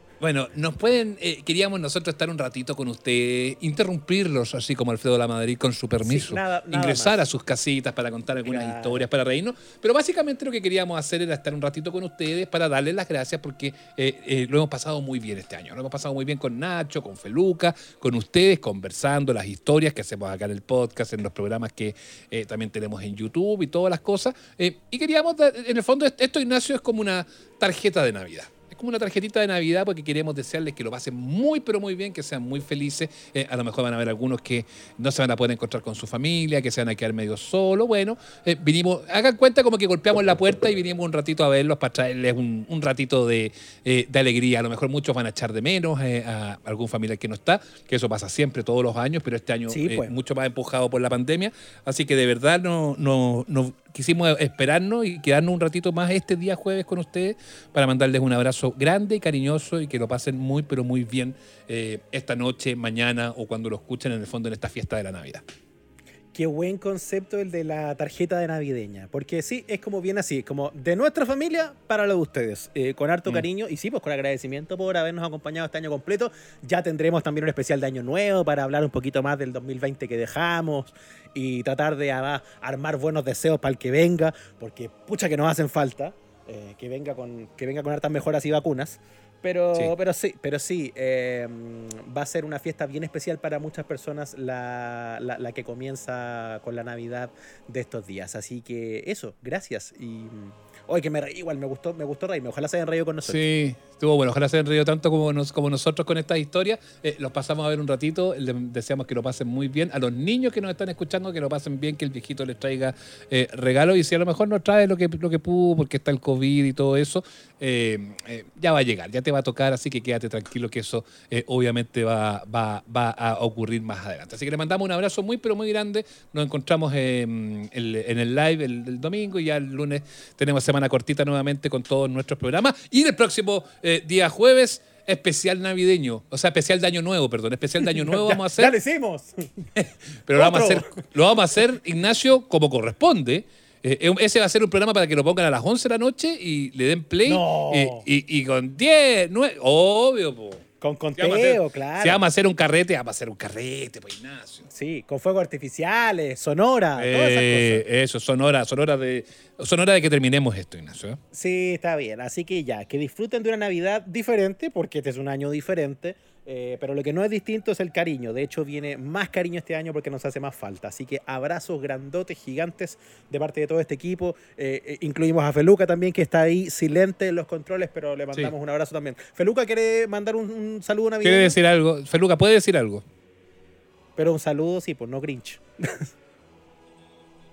Bueno, nos pueden, eh, queríamos nosotros estar un ratito con ustedes, interrumpirlos así como Alfredo La Madrid con su permiso, Sí, nada- nada ingresar más. a sus casitas para contar algunas Claro. historias, para reírnos, pero básicamente lo que queríamos hacer era estar un ratito con ustedes para darles las gracias porque eh, eh, lo hemos pasado muy bien este año, lo hemos pasado muy bien con Nacho, con Feluca, con ustedes, conversando las historias que hacemos acá en el podcast, en los programas que eh, también tenemos en YouTube y todas las cosas, Eh, y queríamos, dar- en el fondo, esto Ignacio es como una tarjeta de Navidad. Como una tarjetita de Navidad porque queremos desearles que lo pasen muy, pero muy bien, que sean muy felices. Eh, a lo mejor van a haber algunos que no se van a poder encontrar con su familia, que se van a quedar medio solos. Bueno, eh, vinimos, hagan cuenta como que golpeamos la puerta y vinimos un ratito a verlos para traerles un, un ratito de, eh, de alegría. A lo mejor muchos van a echar de menos a algún familiar que no está, que eso pasa siempre, todos los años, pero este año Sí, pues. mucho más empujado por la pandemia. Así que de verdad no, no, no quisimos esperarnos y quedarnos un ratito más este día jueves con ustedes para mandarles un abrazo grande y cariñoso y que lo pasen muy, pero muy bien eh, esta noche, mañana o cuando lo escuchen en el fondo en esta fiesta de la Navidad. Qué buen concepto el de la tarjeta de navideña. Porque sí, es como bien así, como de nuestra familia para lo de ustedes. eh, con harto Mm. cariño y sí, pues con agradecimiento por habernos acompañado este año completo. Ya tendremos también un especial de Año Nuevo para hablar un poquito más del 2020 que dejamos y tratar de además, armar buenos deseos para el que venga, porque pucha que nos hacen falta. eh, que venga con que venga con hartas mejoras y vacunas. Pero Sí. pero sí, pero sí eh, va a ser una fiesta bien especial para muchas personas la, la- la que comienza con la Navidad de estos días. Así que eso, gracias. Y hoy que me reí, igual me gustó, me gustó reírme. Ojalá se hayan reído con nosotros. Sí, bueno. Ojalá se hayan tanto como, nos- como nosotros con estas historias. Eh, los pasamos a ver un ratito. Le deseamos que lo pasen muy bien. A los niños que nos están escuchando, que lo pasen bien, que el viejito les traiga eh, regalos. Y si a lo mejor no trae lo que, lo que pudo, porque está el COVID y todo eso, eh, ya va a llegar, ya te va a tocar. Así que quédate tranquilo que eso obviamente va, va, va a ocurrir más adelante. Así que le mandamos un abrazo muy, pero muy grande. Nos encontramos en el, en live el, el domingo y ya el lunes tenemos semana cortita nuevamente con todos nuestros programas. Y el próximo eh, día jueves, especial navideño, o sea, especial de Año Nuevo, perdón, especial de Año Nuevo vamos a hacer. Ya lo hicimos. Pero lo vamos, a hacer, lo vamos a hacer, Ignacio, como corresponde. Eh, ese va a ser un programa para que lo pongan a las 11 de la noche y le den play. No. eh, y, y con 10, 9, obvio, po. Con conteo, claro. Si vamos a hacer un carrete, vamos a hacer un carrete, pues Ignacio. Sí, con fuegos artificiales, sonora, todas esas Eh, cosas. eso, son horas, son horas de, son horas de que terminemos esto, Ignacio. ¿eh? Sí, está bien. Así que ya, que disfruten de una Navidad diferente, porque este es un año diferente. Eh, pero lo que no es distinto es el cariño. De hecho, viene más cariño este año porque nos hace más falta. Así que abrazos grandotes, gigantes de parte de todo este equipo. Eh, eh, incluimos a Feluca también, que está ahí silente en los controles, pero le mandamos un abrazo también. Feluca quiere mandar un, un saludo navideño. ¿Quiere decir algo? Feluca, ¿puede decir algo? Pero un saludo, sí, pues no Grinch.